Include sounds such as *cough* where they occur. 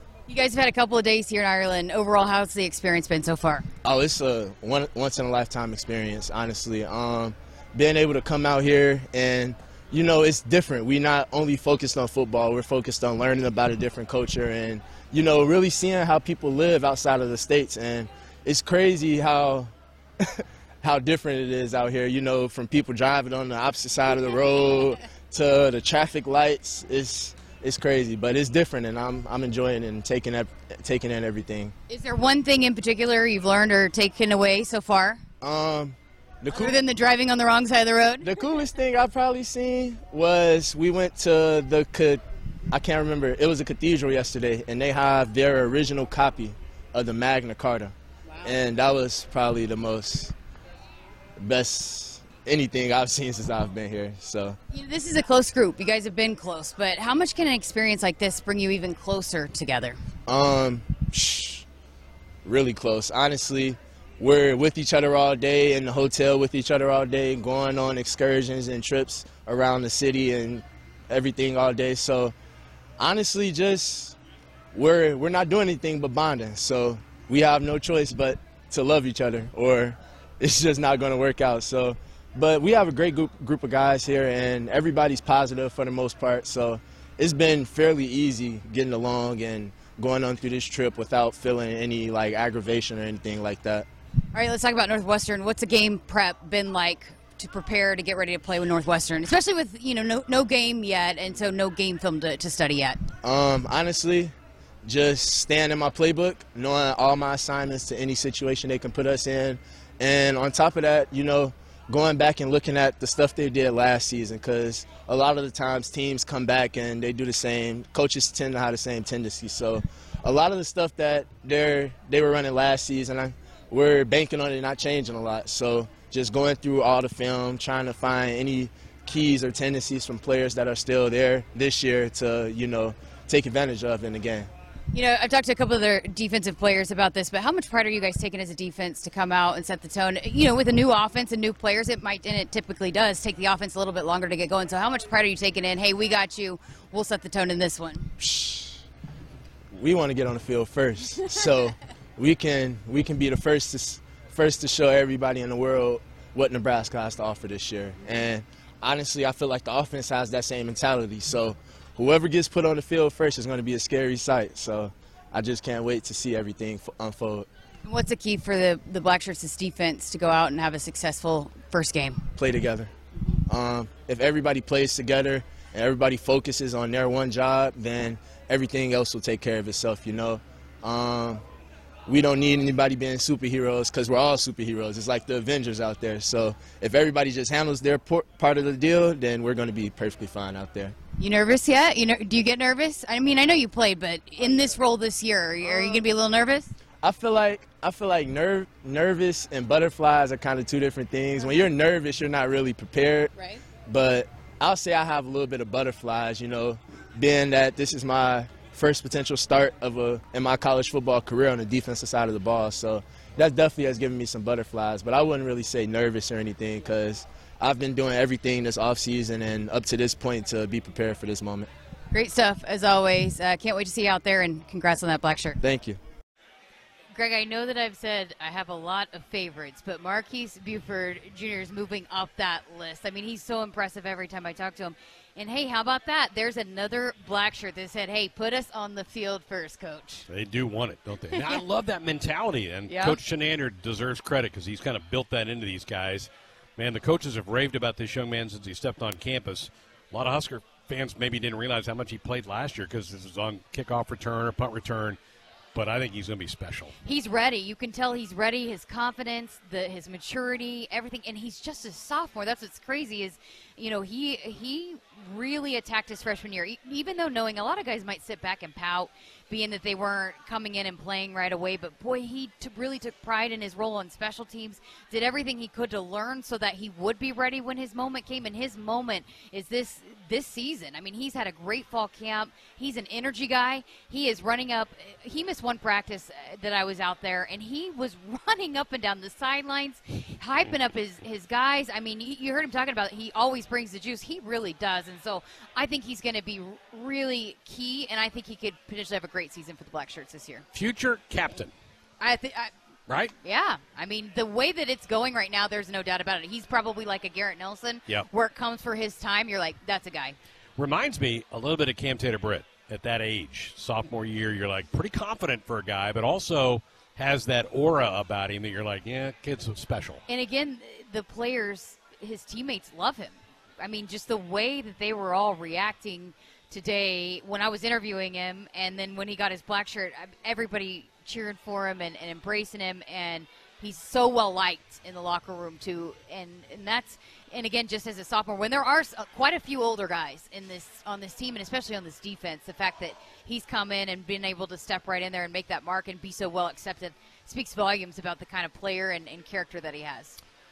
You guys have had a couple of days here in Ireland. Overall, how's the experience been so far? Oh, it's a one, once in a lifetime experience, honestly. Um, being able to come out here and you know it's different. We're not only focused on football, we're focused on learning about a different culture and you know really seeing how people live outside of the states. And it's crazy how *laughs* how different it is out here. You know, from people driving on the opposite side of the road to the traffic lights. It's it's crazy, but it's different, and I'm I'm enjoying it and taking up taking in everything. Is there one thing in particular you've learned or taken away so far? Um, the cool, Other than the driving on the wrong side of the road. The coolest thing I've probably seen was we went to the I can't remember. It was a cathedral yesterday, and they have their original copy of the Magna Carta, wow. and that was probably the most best anything I've seen since I've been here. So you know, this is a close group. You guys have been close, but how much can an experience like this bring you even closer together? Um, really close. Honestly, we're with each other all day in the hotel with each other all day, going on excursions and trips around the city and everything all day. So honestly, just we're we're not doing anything but bonding. So we have no choice but to love each other, or *laughs* it's just not going to work out. So but we have a great group, group of guys here, and everybody's positive for the most part. So it's been fairly easy getting along and going on through this trip without feeling any like aggravation or anything like that. All right, let's talk about Northwestern. What's a game prep been like to prepare to get ready to play with Northwestern, especially with you know no, no game yet, and so no game film to, to study yet? Um, honestly, just staying in my playbook, knowing all my assignments to any situation they can put us in, and on top of that, you know going back and looking at the stuff they did last season because a lot of the times teams come back and they do the same. Coaches tend to have the same tendencies. So a lot of the stuff that they're they were running last season, I, we're banking on it not changing a lot. So just going through all the film, trying to find any keys or tendencies from players that are still there this year to, you know, take advantage of in the game. You know, I've talked to a couple of their defensive players about this, but how much pride are you guys taking as a defense to come out and set the tone? You know, with a new offense and new players, it might, and it typically does, take the offense a little bit longer to get going. So, how much pride are you taking in? Hey, we got you. We'll set the tone in this one. We want to get on the field first, *laughs* so we can we can be the first to first to show everybody in the world what Nebraska has to offer this year. And honestly, I feel like the offense has that same mentality. So whoever gets put on the field first is going to be a scary sight. So I just can't wait to see everything unfold. What's the key for the, the Black Shirts' defense to go out and have a successful first game? Play together. Um, if everybody plays together and everybody focuses on their one job, then everything else will take care of itself, you know. Um, we don't need anybody being superheroes because we're all superheroes. It's like the Avengers out there. So if everybody just handles their part of the deal, then we're going to be perfectly fine out there. You nervous yet? You know, do you get nervous? I mean, I know you played, but in this role this year, are you, to be a little nervous? I feel like I feel like nerve, nervous and butterflies are kind of two different things. When you're nervous, you're not really prepared. Right. But I'll say I have a little bit of butterflies. You know, being that this is my first potential start of a in my college football career on the defensive side of the ball. So that definitely has given me some butterflies. But I wouldn't really say nervous or anything because I've been doing everything this offseason and up to this point to be prepared for this moment. Great stuff as always. Uh, can't wait to see you out there and congrats on that black shirt. Thank you. Greg, I know that I've said I have a lot of favorites, but Marques Buford Jr. is moving up that list. I mean, he's so impressive every time I talk to him. And hey, how about that? There's another black shirt that said, "Hey, put us on the field first, coach." They do want it, don't they? *laughs* I love that mentality, and yep. Coach Chinander deserves credit because he's kind of built that into these guys. Man, the coaches have raved about this young man since he stepped on campus. A lot of Husker fans maybe didn't realize how much he played last year because this was on kickoff return or punt return but I think he's going to be special. He's ready. You can tell he's ready. His confidence, the his maturity, everything, and he's just a sophomore. That's what's crazy is, you know, he he really attacked his freshman year, even though knowing a lot of guys might sit back and pout, being that they weren't coming in and playing right away. But boy, he t- really took pride in his role on special teams, did everything he could to learn so that he would be ready when his moment came. And his moment is this this season. I mean, he's had a great fall camp. He's an energy guy. He is running up. He missed one practice uh, that I was out there, and he was *laughs* running up and down the sidelines, hyping up his, his guys. I mean, you heard him talking about he always brings the juice. He really does. And so I think he's going to be really key, and I think he could potentially have a great season for the Black Shirts this year. Future captain. I think. Right? Yeah. I mean, the way that it's going right now, there's no doubt about it. He's probably like a Garrett Nelson. Yeah. Where it comes for his time, you're like, that's a guy. Reminds me a little bit of Cam Taylor Britt at that age. Sophomore year, you're like pretty confident for a guy, but also has that aura about him that you're like, yeah, kid's special. And again, the players, his teammates love him. I mean, just the way that they were all reacting today when I was interviewing him, and then when he got his black shirt, everybody cheering for him and, and embracing him and he's so well liked in the locker room too and and that's and again just as a sophomore when there are uh, quite a few older guys in this on this team and especially on this defense the fact that he's come in and been able to step right in there and make that mark and be so well accepted speaks volumes about the kind of player and, and character that he has